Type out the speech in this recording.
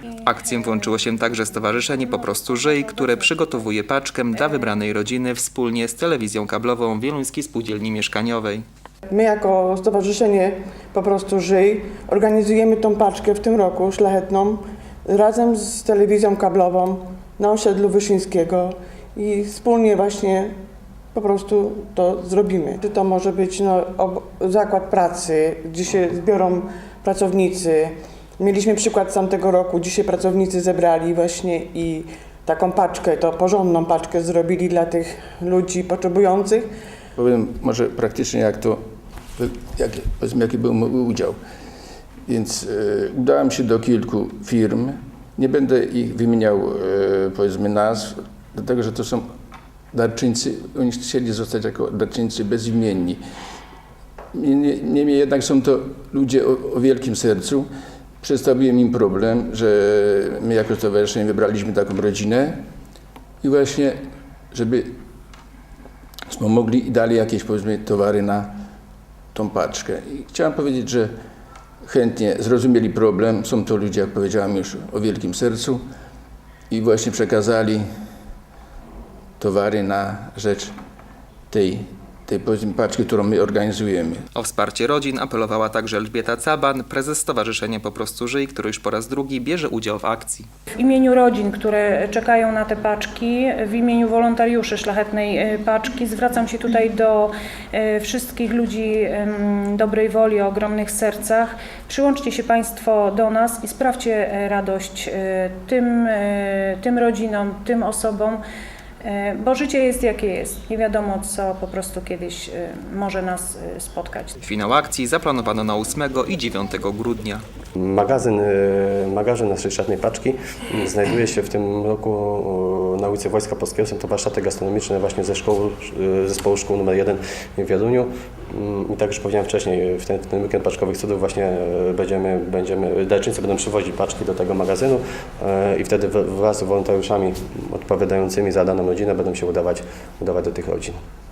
Akcję włączyło się także Stowarzyszenie Po prostu Żyj, które przygotowuje paczkę dla wybranej rodziny wspólnie z telewizją kablową Wieluńskiej Spółdzielni Mieszkaniowej. My jako Stowarzyszenie Po prostu Żyj organizujemy tą paczkę w tym roku szlachetną razem z telewizją kablową na osiedlu Wyszyńskiego i wspólnie właśnie po prostu to zrobimy. Czy to może być no, zakład pracy, gdzie się zbiorą pracownicy. Mieliśmy przykład z tamtego roku, dzisiaj pracownicy zebrali właśnie i taką paczkę, to porządną paczkę zrobili dla tych ludzi potrzebujących. Powiem może praktycznie jak to, jak, powiedzmy, jaki był mój udział. Więc e, udałem się do kilku firm. Nie będę ich wymieniał, e, powiedzmy, nazw, dlatego że to są darczyńcy. Oni chcieli zostać jako darczyńcy bezimienni. Niemniej niemniej jednak są to ludzie o, o wielkim sercu. Przedstawiłem im problem, że my jako stowarzyszenie wybraliśmy taką rodzinę i właśnie, żeby wspomogli i dali jakieś powiedzmy towary na tą paczkę. I chciałem powiedzieć, że chętnie zrozumieli problem. Są to ludzie, jak powiedziałem już, o wielkim sercu i właśnie przekazali towary na rzecz tej, tej paczki, którą my organizujemy. O wsparcie rodzin apelowała także Elżbieta Caban, prezes Stowarzyszenia Po prostu Żyj, który już po raz drugi bierze udział w akcji. W imieniu rodzin, które czekają na te paczki, w imieniu wolontariuszy Szlachetnej e, Paczki zwracam się tutaj do e, wszystkich ludzi dobrej woli, o ogromnych sercach. Przyłączcie się Państwo do nas i sprawdźcie e, radość tym, tym rodzinom, tym osobom, bo życie jest jakie jest. Nie wiadomo, co po prostu kiedyś e, może nas e, spotkać. Finał akcji zaplanowano na 8 i 9 grudnia. Magazyn, e, magazyn naszej szatnej paczki znajduje się w tym roku e, ulicy Wojska Polskiego. Są to warsztaty gastronomiczne właśnie ze szkoły, e, zespołu szkół nr 1 w Wieluniu. Mm, I tak już powiedziałem wcześniej, w ten, ten weekend paczkowych cudów właśnie e, będziemy, będziemy, Dalczyńcy będą przywozić paczki do tego magazynu e, i wtedy wraz z wolontariuszami odpowiadającymi za daną rodzinę będą się udawać, udawać do tych rodzin.